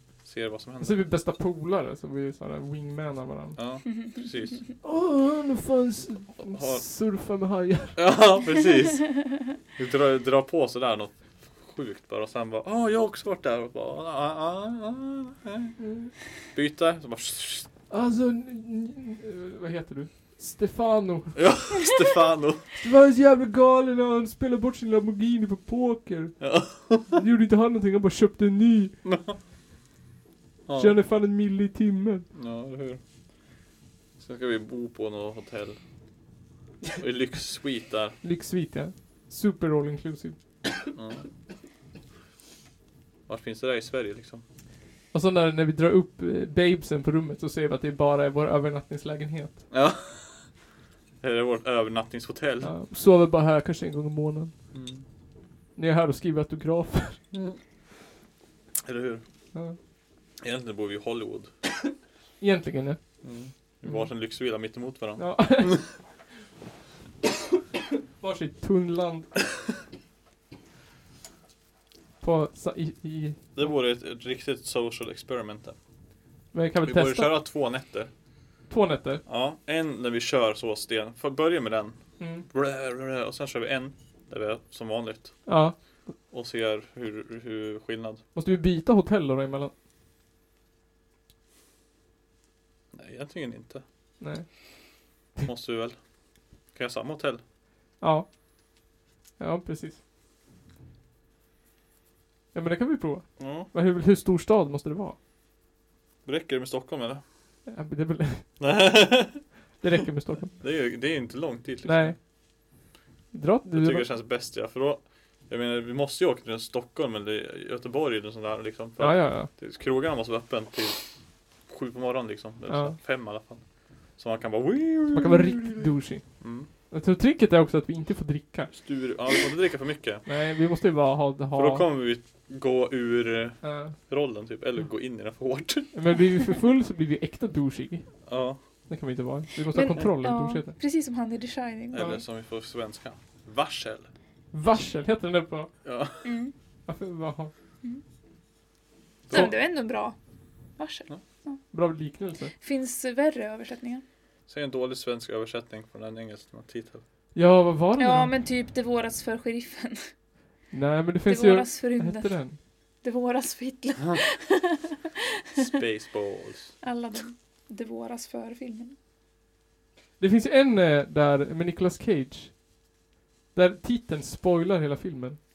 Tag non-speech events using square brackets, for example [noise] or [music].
ser vad som Och så är händer. vi bästa polare, så vi är sådana wingmanar varandra. Ja, precis. Åh, nu får jag Har- surfa med hajar. [laughs] Ja, precis. Vi drar, drar på sådär något sjukt bara och sen bara ah jag har också varit där och bara ah, ah, ah, nej. Byta, så bara [laughs] Alltså, n- n- eh, vad heter du? Stefano. ja, Stefano. [laughs] Det var så jävla galen när han spelade bort sin Lamborghini på poker. Ja. Det gjorde inte han någonting, han bara köpte en ny. Ja. Tjänade fan en mille i timmen. Ja, eller hur? Sen ska vi bo på något hotell. I lyxsuite där. Lyxsvit ja. Super all inclusive. Ja. Vart finns det där i Sverige liksom? Och så när, när vi drar upp eh, babesen på rummet så ser vi att det bara är vår övernattningslägenhet. Ja. [laughs] Det är vårt övernattningshotell. Ja, sover bara här kanske en gång i månaden. Mm. Ni är här och skriver autografer. Eller hur? Ja. Egentligen bor vi i Hollywood. Egentligen ja. I varsin lyxvilla mitt emot varandra. [laughs] ja. Varsitt tunnland. På, sa- i, i, Det vore ett, ett riktigt social experiment där. men kan Vi vi borde testa köra två nätter. två nätter? Ja, en när vi kör så sten. Får börja med den. Mm. Och sen kör vi en där vi är som vanligt. Ja. Och ser hur, hur skillnad. Måste vi byta hotell då emellan? Nej, egentligen inte. Nej. Måste vi väl. Kan jag ha samma hotell? Ja. Ja, precis. Ja, men det kan vi prova. Ja. Men hur, hur stor stad måste det vara? Räcker det med Stockholm eller? Ja, men Det, är väl- [laughs] det räcker med Stockholm. det, är, ju- det är inte långt dit liksom. Nej. Dra Jag tycker du, det känns bäst ja, för då Jag menar vi måste ju åka till Stockholm eller Göteborg eller sånt där liksom för Ja, att ja, ja. det- Krogarna måste vara öppen till sju på morgonen liksom, eller Ja. så här fem i alla fall Så man kan bara Man kan vara riktigt douchig. mm. Jag tror tricket är också att vi inte får dricka. Stur, ja vi får inte dricka för mycket Nej, vi måste ju bara ha... För då ha kommer vi gå ur eh, ja. rollen typ, eller gå in i den för hårt men blir vi för full så blir vi äkta douchig. Ja, Det kan vi inte vara. Vi måste ha Men- kontroll över Ja, douchigheten. precis som han i The Shining. Ja. eller som vi får svenska Varsel Varsel heter den där på... Ja, Mm. Varför, vad- Nej, men det är ändå en bra varsel. Bra liknelse. Finns värre översättningar. säg en dålig svensk översättning från den engelska titeln Ja, vad var det Ja, nu? men typ Det våras för sheriffen. Nej, men det Det finns ju... våras för Vad hette rymden. den? Det våras för Hitler. Spaceballs [laughs] Alla de. Det våras för filmen. Det finns ju en eh, där med Nicolas Cage. Där titeln spoilar hela filmen.